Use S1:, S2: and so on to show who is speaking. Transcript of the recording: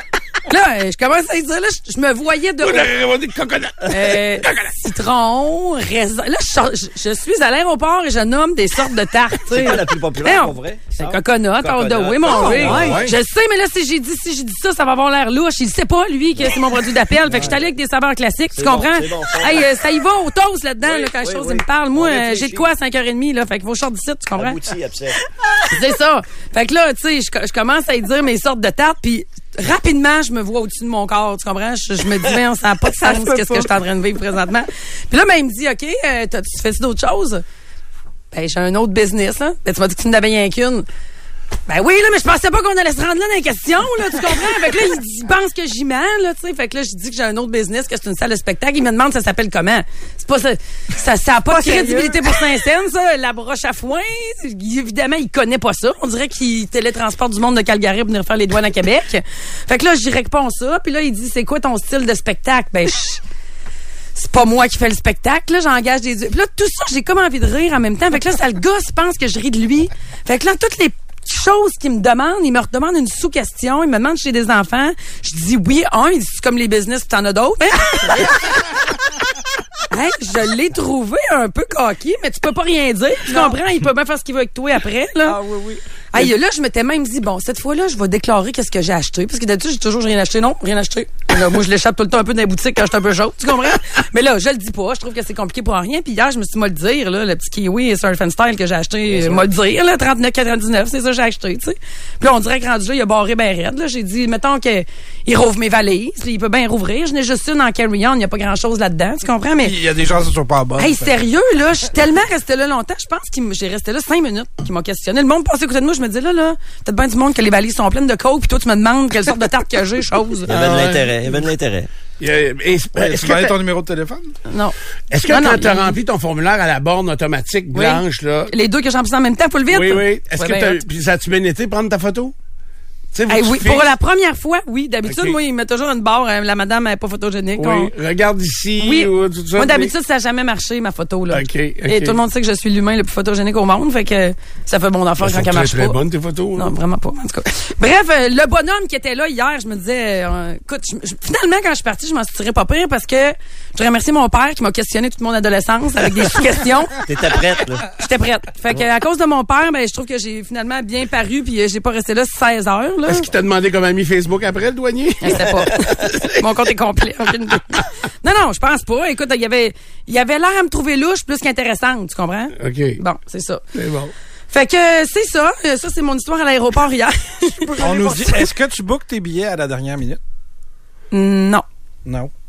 S1: Là, euh, je commence à dire là, je, je me voyais de
S2: Moi, j'aurais répondu Eh, coconut.
S1: euh, citron, raisin. Là, je, sors- je- je suis à l'aéroport et je nomme des sortes de tartes. tu sais.
S3: quoi la plus populaire,
S1: Non.
S3: pour vrai?
S1: C'est coconut, all
S3: Coconut.
S1: the way, mon
S3: Oh,
S1: Dieu.
S3: ouais.
S1: Je sais, mais là, si j'ai dit, si j'ai dit ça, ça va avoir l'air louche. Il sait pas, lui, que c'est mon produit d'appel. Fait que je suis allée avec des saveurs classiques, tu
S3: C'est bon,
S1: comprends?
S3: c'est bon, ça.
S1: Hey, euh, ça y va au toast là-dedans,
S3: Oui,
S1: là, quand
S3: oui,
S1: chose,
S3: oui.
S1: il me parle. Moi,
S3: On
S1: euh,
S3: réfléchit.
S1: j'ai de quoi à 5h30, là. Fait qu'il faut short d'ici, tu comprends?
S3: Abouti, absent.
S1: C'est ça. Fait que là, tu sais, je, co- je commence à y dire mes sortes de tartes, puis rapidement, je me vois au-dessus de mon corps, tu comprends? Je, je me dis, mais on sent pas de
S4: Ça
S1: sens,
S4: se peut
S1: qu'est-ce que
S4: pas.
S1: je suis en train de vivre présentement. Puis là, ben, il me dit, OK, euh, t'as- tu fais-tu d'autres choses? Ben, j'ai un autre business, hein. Ben, tu m'as dit que tu n'avais rien qu'une. Ben oui, là, mais je pensais pas qu'on allait se rendre là dans les questions, là, tu comprends? Fait que là, il dit- il pense que j'y mens, là, tu sais. Fait que là, je dis que j'ai un autre business, que c'est une salle de spectacle. Il me demande ça s'appelle comment. C'est pas ça, ça, ça a pas,
S4: Pas
S1: de crédibilité
S4: sérieux.
S1: pour Saint-Saëns, ça. La broche à foin. Il- Évidemment, il connaît pas ça. On dirait qu'il télétransporte du monde de Calgary pour venir faire les douanes à Québec. Fait que là, j'y réponds ça. Puis là, il dit, c'est quoi ton style de spectacle? Ben, je- c'est pas moi qui fais le spectacle, là, j'engage des... Puis là, tout ça, j'ai comme envie de rire en même temps. Fait que là, ça le gosse pense que je ris de lui. Fait que là, toutes les choses qu'il me demande, il me redemande une sous-question, il me demande si j'ai des enfants. Je dis oui, un, il dit c'est comme les business, puis t'en as d'autres. Hein, je l'ai trouvé un peu coquille, mais tu peux pas rien dire. Tu comprends? Il peut bien faire ce qu'il veut avec toi après, là.
S4: Ah oui, oui.
S1: Aïe, là, je m'étais même dit, bon, cette fois-là, je vais déclarer qu'est-ce que j'ai acheté. Parce que d'habitude, j'ai toujours rien acheté. Non, rien acheté. Là, moi, je l'échappe tout le temps un peu dans les boutiques quand je suis un peu chaud. Tu comprends? Mais là, je le dis pas. Je trouve que c'est compliqué pour en rien. Puis hier, je me suis dit, moi, le dire, là, le petit kiwi Surf and Style que j'ai acheté, euh, moi, le dire, là, 39,99, c'est ça que j'ai acheté, tu sais. Puis là, on dirait que rendu là, il a barré ben raide, là. J'ai dit, mettons que il rouvre mes valises. Il peut bien rouvrir. Je n'ai juste une en carry-on. Il n'y a pas grand-chose là-dedans. Tu comprends? Mais
S5: Il y a des chances que ce soit pas bonne.
S1: Hey, sérieux, là, je suis tellement restée là longtemps. Je pense que j'ai resté là cinq minutes, qui m'ont questionné. Le monde passait à côté de moi, je me disais, là, là, peut-être bien du monde que les valises sont pleines de coke, puis toi, tu me demandes quelle sorte de tarte que j'ai, chose.
S3: Il y avait
S2: Ah
S3: de l'intérêt. Il y avait de l'intérêt.
S2: Euh, Est-ce
S5: Est-ce
S2: est-ce que,
S5: que tu donné
S2: t'as-
S5: ton numéro de téléphone?
S1: Non.
S2: est-ce que
S1: Non, non,
S2: quand tu as
S1: il-
S2: rempli ton formulaire à la borne automatique
S1: Oui.
S2: blanche, là,
S1: Les deux que j'en en même temps, faut le vite.
S2: oui, oui, est-ce
S1: Ouais,
S2: que
S1: ben,
S2: t'as-
S1: hot.
S2: puis ça a-tu bien été prendre ta photo? Tu sais, vous
S1: Hey,
S2: tu
S1: oui,
S2: files-
S1: pour la première fois, oui. D'habitude,
S2: Ok.
S1: moi, il met toujours une barre. hein, la madame elle est pas photogénique. on-
S2: Oui, regarde ici.
S1: Oui.
S2: ou tout ça,
S1: Moi,
S2: oui.
S1: d'habitude, ça n'a jamais marché, ma photo, là.
S2: OK, OK.
S1: Et tout le monde sait que je suis l'humain le plus photogénique au monde, fait que ça fait bon enfant
S2: Elles sont
S1: quand
S2: très,
S1: elle marche
S2: très
S1: pas.
S2: bonnes, tes photos.
S1: Non,
S2: là.
S1: vraiment pas. En tout cas. Bref, euh, le bonhomme qui était là hier, je me disais, euh, écoute, je- je- finalement, quand je suis partie, je m'en suis tirée pas pire parce que je remercie mon père qui m'a questionné toute mon adolescence avec des questions.
S3: T'étais prête, là.
S1: J'étais prête. Fait que, à cause de mon père, ben, je trouve que j'ai finalement bien paru puis euh, j'ai pas resté là 16 heures, là.
S2: Est-ce qu'il t'a demandé comme ami Facebook après, le douanier?
S1: Je sais pas. Mon compte est complet. aucune idée. Non, non, je pense pas. Écoute, il y avait, il y avait l'air à me trouver louche plus qu'intéressante, tu comprends?
S2: OK.
S1: Bon, c'est ça.
S2: C'est bon.
S1: Fait que, euh, c'est ça. Euh, Ça, c'est mon histoire à l'aéroport hier.
S5: On nous dit, est-ce que tu bookes tes billets à la dernière minute?
S1: non.
S5: Non.